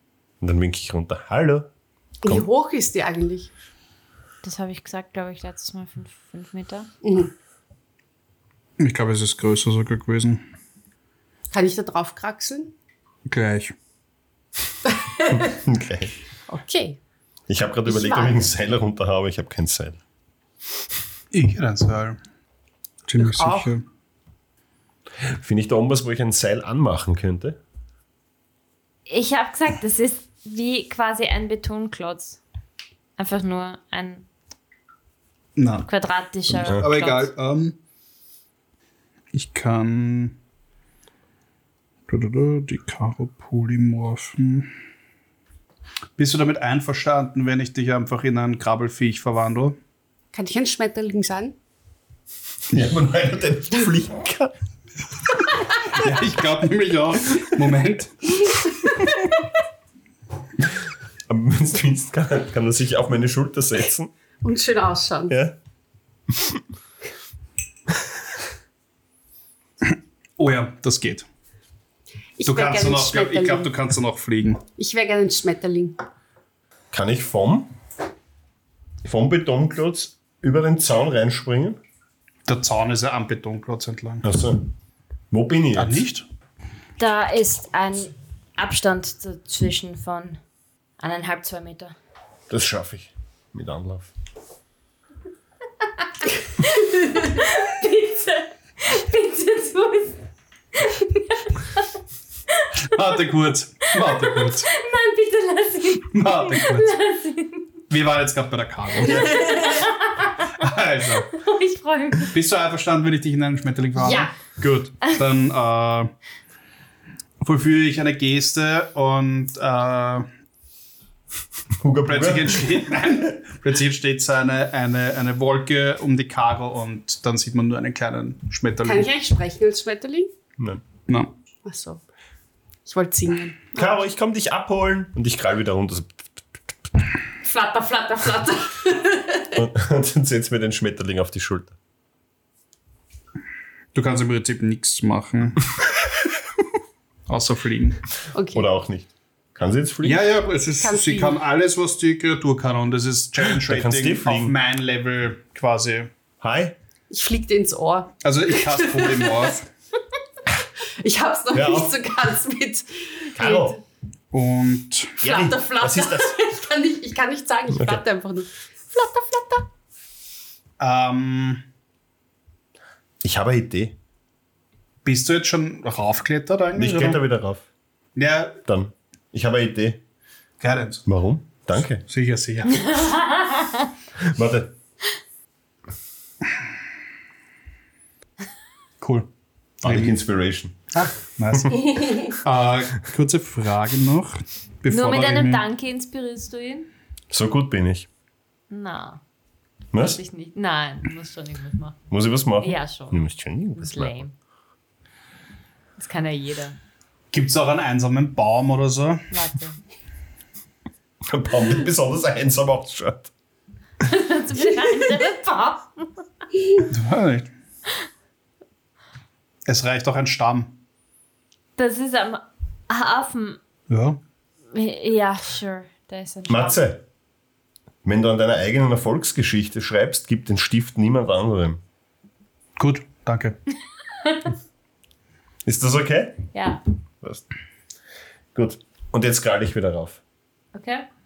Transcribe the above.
Und dann winke ich runter. Hallo. Wie hoch ist die eigentlich? Das habe ich gesagt, glaube ich, letztes Mal fünf, fünf Meter. Ich glaube, es ist größer sogar gewesen. Kann ich da drauf kraxeln? Gleich. Okay. Okay. Ich habe gerade Ich überlegt, ob ich ein warte. Seil runter habe. Ich habe kein Seil. Ich hätte ein Seil. Ziemlich Ich auch. sicher. Finde ich da oben was, wo ich ein Seil anmachen könnte? Ich habe gesagt, das ist wie quasi ein Betonklotz. Einfach nur ein Na, quadratischer. Ja. Klotz. aber egal. Ähm, ich kann die Karo polymorphen. Bist du damit einverstanden, wenn ich dich einfach in ein Krabbelfiech verwandle? Kann ich ein Schmetterling sein? Ja, man einer, der nicht fliegen kann. Ja, ich glaube nämlich auch. Moment. Aber wenn es willst, kann, kann er sich auf meine Schulter setzen. Und schön ausschauen. Ja. Oh ja, das geht. Ich Du wäre kannst dann gerne ein auch, glaub, ich glaube, du Schmetterling. kannst dann auch fliegen. Ich wäre gerne ein Schmetterling. Kann ich vom, vom Betonklotz über den Zaun reinspringen? Der Zaun ist ja am Betonklotz entlang. Also, wo bin ich jetzt? Ah, nicht? Da ist ein Abstand dazwischen von eineinhalb, zwei Meter. Das schaffe ich. Mit Anlauf. Bitte tu es. Warte kurz. Warte kurz. Nein, bitte lass ihn. Warte kurz. Wir waren jetzt gerade bei der Karte. Also, Ich freue mich. bist du einverstanden, wenn ich dich in einen Schmetterling verwandle? Ja. Gut, dann äh, vollführe ich eine Geste und äh, Huga plötzlich, entsteht, nein, plötzlich entsteht so eine, eine, eine Wolke um die Karo und dann sieht man nur einen kleinen Kann ich Schmetterling. eigentlich sprechen als Schmetterling? Nein. Na, Ach so. Ich wollte singen. Caro, ich komme dich abholen. Und ich krall wieder runter. Flatter, flatter, flatter. Und, und dann setzt mir den Schmetterling auf die Schulter. du kannst im Prinzip nichts machen. Außer fliegen. Okay. Oder auch nicht. Kann sie jetzt fliegen? Ja, ja, es ist, Kann sie fliegen. kann alles, was die Kreatur kann und das ist Challenge Da kannst du Rating auf fliegen. mein Level quasi. Hi. Ich flieg dir ins Ohr. Also ich cast Polymorph Ich hab's noch Hör nicht auf. so ganz mit. Caro. und Erwin, Flatter, flatter. Was ist das? Ich kann nicht, ich kann nicht sagen, ich Okay. flatter einfach nur. ähm, Ich habe eine Idee. bist du jetzt schon raufklettert eigentlich? Ich kletter oder? wieder rauf. Ja, Dann. Ich habe eine Idee. Guidance. Warum? Danke. Sicher, sicher. Warte. Cool. Sonic Inspiration. Ach, nice. äh, kurze Frage noch. Bevor Nur mit da einem irgendwie- Danke inspirierst du ihn? So gut bin ich. Na, muss Was? ich nicht. Nein, muss schon irgendwas machen. Muss ich was machen? Ja, schon. Du musst schon Das irgendwas ist machen. lame. Das kann ja jeder. Gibt es auch einen einsamen Baum oder so? Warte. Ein Baum, der besonders einsam ausschaut. Kannst du bitte einen Baum? Ich weiß nicht. Es reicht auch ein Stamm. Das ist am Hafen. Ja. Ja, sure. Da ist ein Baum. Matze, wenn du an deiner eigenen Erfolgsgeschichte schreibst, gib den Stift niemand anderem. Gut, danke. Ist das okay? Ja, Passt. Gut. Und jetzt gerade ich wieder rauf. okay.